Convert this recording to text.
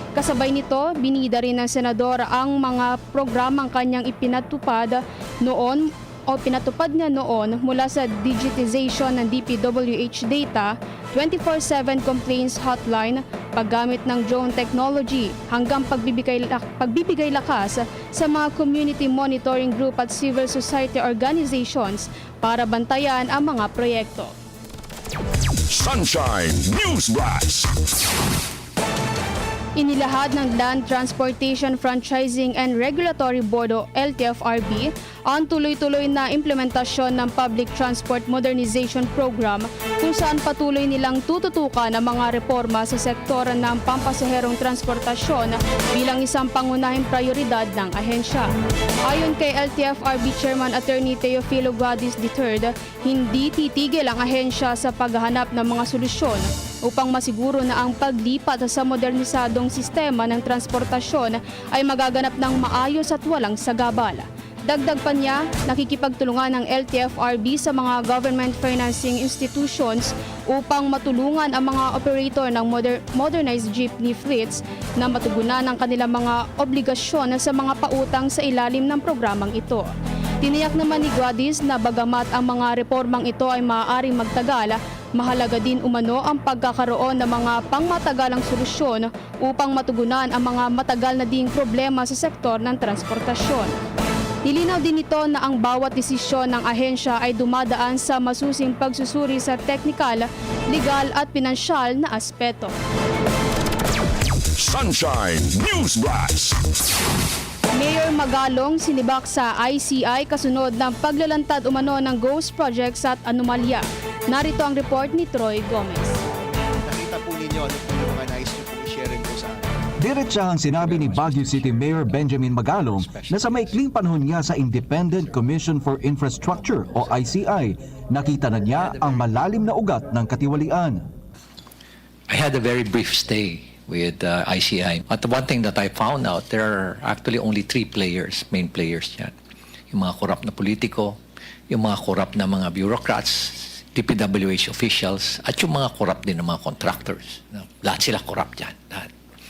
Kasabay nito, binida rin ng senador ang mga programang kanyang ipinatupad noon o pinatupad niya noon mula sa digitization ng DPWH data, 24-7 complaints hotline, paggamit ng drone technology hanggang pagbibigay, pagbibigay lakas sa mga community monitoring group at civil society organizations para bantayan ang mga proyekto. Sunshine News Blast. Inilahad ng Land Transportation Franchising and Regulatory Board o LTFRB ang tuloy-tuloy na implementasyon ng Public Transport Modernization Program kung saan patuloy nilang tututukan ang mga reforma sa sektor ng pampasaherong transportasyon bilang isang pangunahing prioridad ng ahensya. Ayon kay LTFRB Chairman Attorney Teofilo Guadis III, hindi titigil ang ahensya sa paghahanap ng mga solusyon upang masiguro na ang paglipat sa modernisadong sistema ng transportasyon ay magaganap ng maayos at walang sagabal. Dagdag pa niya, nakikipagtulungan ng LTFRB sa mga government financing institutions upang matulungan ang mga operator ng moder- modernized jeepney fleets na matugunan ang kanilang mga obligasyon sa mga pautang sa ilalim ng programang ito. Tiniyak naman ni Guadis na bagamat ang mga reformang ito ay maaaring magtagal, mahalaga din umano ang pagkakaroon ng mga pangmatagalang solusyon upang matugunan ang mga matagal na ding problema sa sektor ng transportasyon. Nilinaw din ito na ang bawat desisyon ng ahensya ay dumadaan sa masusing pagsusuri sa teknikal, legal at pinansyal na aspeto. Sunshine News Blast. Mayor Magalong sinibak sa ICI kasunod ng paglalantad umano ng ghost projects at anomalya. Narito ang report ni Troy Gomez. Nakita po ninyo ano po yung mga nais niyo po i-share po sa amin. Diretsahang sinabi ni Baguio City Mayor Benjamin Magalong na sa maikling panahon niya sa Independent Commission for Infrastructure o ICI, nakita na niya ang malalim na ugat ng katiwalian. I had a very brief stay with uh, ICI. But the one thing that I found out, there are actually only three players, main players yan. Yung mga korap na politiko, yung mga korap na mga bureaucrats, DPWH officials, at yung mga korap din ng mga contractors. Lahat sila korap dyan. Lahat.